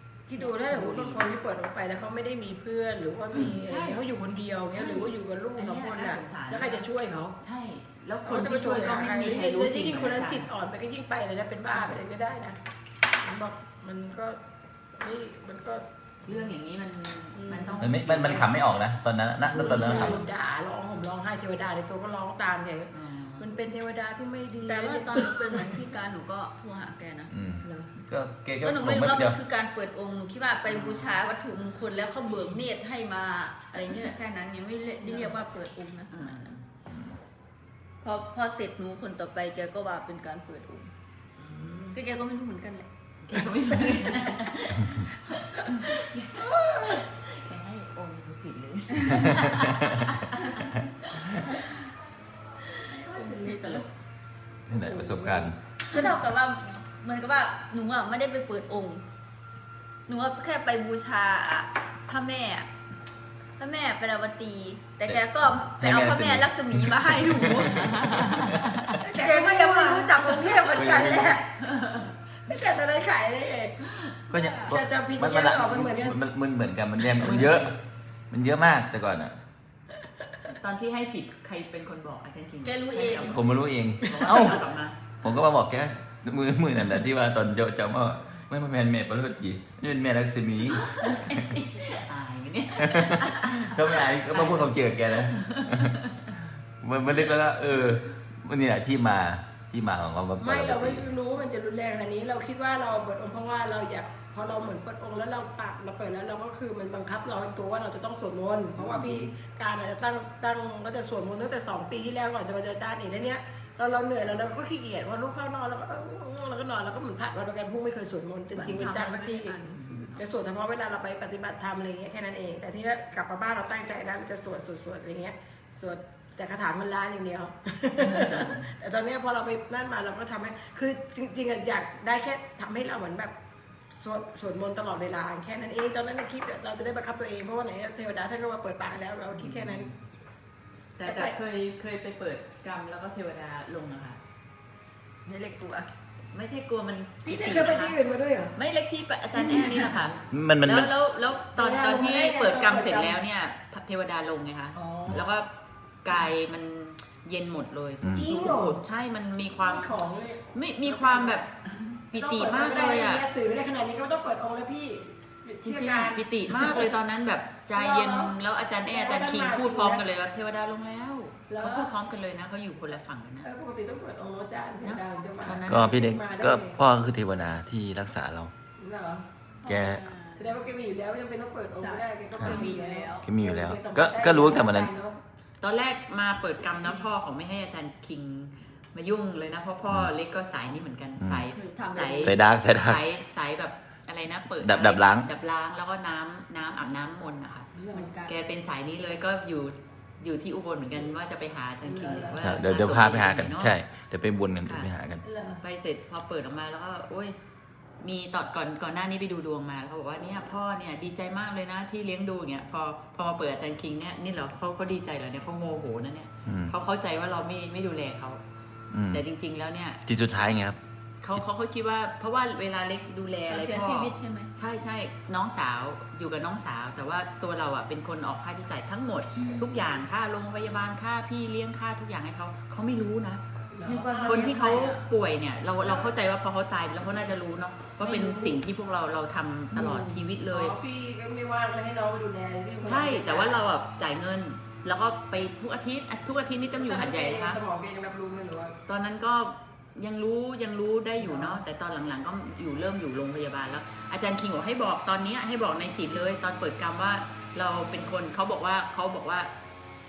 ที่ดูได้บางคนที่เปิดออกไปแล้วเขาไม่ได้มีเพื่อนหรือว่ามีใช่เขาอยู่คนเดียวเงี้ยหรือว่าอยู่กับลูกสองคนน่ะอันเนี้ยน่าสงสารแล้วใครจะช่วยเขาใช่ แล้วคนที่ช่วยก็ไม่มีใครรู้จริงยิ่งคนนั้นจิตอ่อนไปก็ยิ่งไปเลยนะเป็นบ้าไปเลยไม่ได้นะ มันบอกมันก็นี่มันก็ เรื่องอย่างนี้มันมันต้องมันไม่มันมันขำไม่ออกนะ ตอนนั้นนะตอนนั้นขด่าร้องห่มร้องไห้เทวดาในตัวก็ร้องตามใหญ่อืมมันเป็นเทวดาที่ไม่ดีแต่ว่าตอนหนูเป็นเหมือนพี่การหนูก็โทรหาแกนะำอืมเหรอก็เกก็ก็หนูผไม่มรู้ไม่ว่าเดีมัยวนคือการเปิดองค์หนูคิดว่าไปบูชาวัตถุมงคลแล้วเขาเบิกเนตรให้มาอะไรเงี้ยแค่นั้นยังไม่เรียกไม่เรียกว่าเปิดองค์นะอืมพอพอเสร็จหนูคนต่อไปแกก็ว่าเป็นการเปิดองค์ก็แกก็ไม่รู้เหมือนกันแหละ แกไม่รู้แกให้องค์ผิดเลยนี่ตลกนี่แหละประสบการณ์ก็เท่ากับว่าเหมือนกับว่าหนูอะไม่ได้ไปเปิดองค์ หนูอะแค่ไปบูชาพระแม่พระแม่ปราวตี แต่แกก็ไปเอาพระแม่ลักษมีมาให้หนูแกก็ยังไม่รู้จักองค์เทพเหมือนกันแหละ แต่ตอนนั้นขายได้เอง ก็ยังจะจะพิมพ์มันแยกออกมันเหมือนกัน มันมันเหมือนกันมันแยกมันเยอะ มันเยอะมากแต่ก่อนอะ ตอนที่ให้ผิดใครเป็นคนบอกอาจารย์จริงแกรู้เอง ผมมารู้เอง เอ้าเอ้ากลับมาผมก็มาบอกแกมือมือนั่นแหละที่ว่าตอนเจาะจำว่าไม่มาแมนเมดปรากฏจีนี่เป็นแม่ลักษมีอายไหมเนี่ยก็ไม่อายก็มาพูดคำเจอแกนะมันมันเล็กแล้วก็เออมันนี่แหละที่มา ที่มาของคำว่าไม่เราไม่ปกติรู้มันจะรุนแรงขนาดนี้ เราคิดว่าเราเปิดองค์เพราะว่าเราอยากพอเราเหมือนเปิดองค์แล้วเราปากเราเปิดแล้วเราก็คือมันบังคับเราตัวว่าเราจะต้องสวดมนต์เพราะว่าพี่การอาจจะตั้งตั้งก็จะสวดมนต์ตั้งแต่สองปีที่แล้วก่อนจะมาเจออาจารย์อีกแล้วเนี้ยเราเราเหนื่อยแล้วเราก็ขี้เกียจพอลูกเข้านอนเราก็เออง่วงเราก็นอนเราก็เหมือนผัดวันประกันพรุ่งไม่เคยสวดมนต์จริงๆเป็นจ้างสักทีจะสวดเฉพาะเวลาเราไปปฏิบัติธรรมอะไรเงี้ยแค่นั้นเอง แต่ที่กลับมาบ้านเราตั้งใจนะจะสวดสวดสวดอะไรเงี้ยสวด แต่คาถาเงินล้านอย่างเดียว แต่ตอนเนี้ยพอเราไปนั่นมาเราก็ทำให้ คือจริงๆอะอยากได้แค่ทำให้เราเหมือนแบบสวดสวดมนต์ตลอดเวลาแค่นั้นเอง ตอนนั้นน่ะคิดเราจะได้บังคับตัวเองเพราะว่าไหนเทวดาท่านก็มาเปิดปากให้แล้ว เราคิดแค่นั้น แต่แต่เคยเคยไปเปิดกรรมแล้วก็เทวดาลงอะค่ะ นี่เล็กตัว ไม่ใช่กลัวมันพี่ได้เคยไปที่อื่นมาด้วยเหรอ ไม่เล็กที่อาจารย์แน่นี่แหละค่ะมันมันแล้วมันแล้วแล้วตอนเวลาตอนที่ลงได้ไงเปิดกรรมตอนเปิดเสร็จกรรมแล้วเนี่ย เทวดาลงไงคะอ๋อแล้วก็ กายมันเย็นหมดเลยอืม จริงเหรอ ใช่มันมีความของเลยไม่มีความแบบปิติมากเลยอะสื่อไม่ได้ขนาดนี้ก็ไม่ต้องเปิดองค์แล้วพี่จริเชื่งอการ ๆปิติมากเลยตอนนั้นแบบใจเย็นเหรอแล้วอาจารย์แออาจารย์คิงแล้วท่านมาพูดพร้อมจริงไหมกันเลยว่าเทวดาลงแล้วเหรอ เขาพูดพร้อมกันเลยนะเขาอยู่คนละฝั่งกันนะ เออปกติต้องเปิดองค์อาจารย์เทวดาจะมาตอนนั้น ก็พี่เด็กมาได้ก็ไงพ่อคือเทวดาที่รักษาเรา เหรอแก แสดงว่าแกมีอยู่แล้วไม่จำเป็นต้องเปิดองค์ก็ได้แกก็ครับมีอยู่แล้ว แกมีอยู่แล้ว ก็ก็รู้ตั้งแต่วันนั้น ตอนแรกมาเปิดกรรมนะพ่อเขาไม่ให้อาจารย์คิงมายุ่งเลยนะเพราะพ่อเล็กก็สายนี้เหมือนกันอืมสายคือทำ สายใส่ดาร์กใส่ดาร์ก สายสายแบบอะไรนะเปิดดับอะไรดับล้าง ดับล้างแล้วก็น้ำน้ำอาบน้ำมนต์นะคะ เหมือนกันแกเป็นสายนี้เลยก็อยู่อยู่ที่อุบลเหมือนกันว่าจะไปหาอาจารย์คิงหรือว่าเดี๋ยวเดี๋ยวพาไปหากันเอะใช่ เดี๋ยวไปบนกันเดี๋ยวไปหากันเหรอไปเสร็จพอเปิดออกมาแล้วก็โอ้ย มีตอนก่อนก่อนหน้านี้ไปดูดวงมาแล้วเขาบอกว่าเนี่ยพ่อเนี่ยดีใจมากเลยนะที่เลี้ยงดูอย่างเงี้ยพอพอมาเปิดอาจารย์คิงเนี่ยนี่เหรอเขาเขาดีใจเหรอเนี่ยเขาโมโหนะเนี่ยอืมเขาเข้าใจว่าเราไม่ไม่ดูแลเขาอืมแต่จริง ๆ แล้วเนี่ยจิตสุดท้ายไงครับเขาเขาเขาคิดว่าเพราะว่าเวลาเล็กดูแลอะไรเสียพ่อชีวิตใช่ไหมใช่ใช่น้องสาวอยู่กับน้องสาว แต่ว่าตัวเราอะเป็นคนออกค่าใช้จ่ายทั้งหมด ทุกอย่างค่าโรงพยาบาลค่าพี่เลี้ยงค่าทุกอย่างให้เขาเขาไม่รู้นะ นึกว่าคนที่เขาป่วยเนี่ย เราเราเข้าใจว่าพอเขาตายไปแล้วเขาน่าจะรู้เนาะว่าเป็นสิ่งที่พวกเราเราทำตลอดชีวิตเลย อ๋อพี่ก็ไม่ว่างเลยให้น้องไปดูแลพี่คนใช่แต่ว่าเราอะจ่ายเงิน แล้วก็ไปทุกอาทิตย์อะทุกอาทิตย์นี่ต้องอยู่หัดใหญ่นะคะสมองแกยังรับรู้ไหมหรือว่าตอนนั้นก็ยังรู้ยังรู้ได้อยู่เนาะแต่ตอนหลังๆ ก็อยู่เริ่มอยู่โรงพยาบาลแล้ว อาจารย์คิงบอกให้บอกตอนเนี้ยให้บอกในจิตเลย ตอนเปิดกรรมว่าเราเป็นคนเขาบอกว่าเขาบอกว่าไป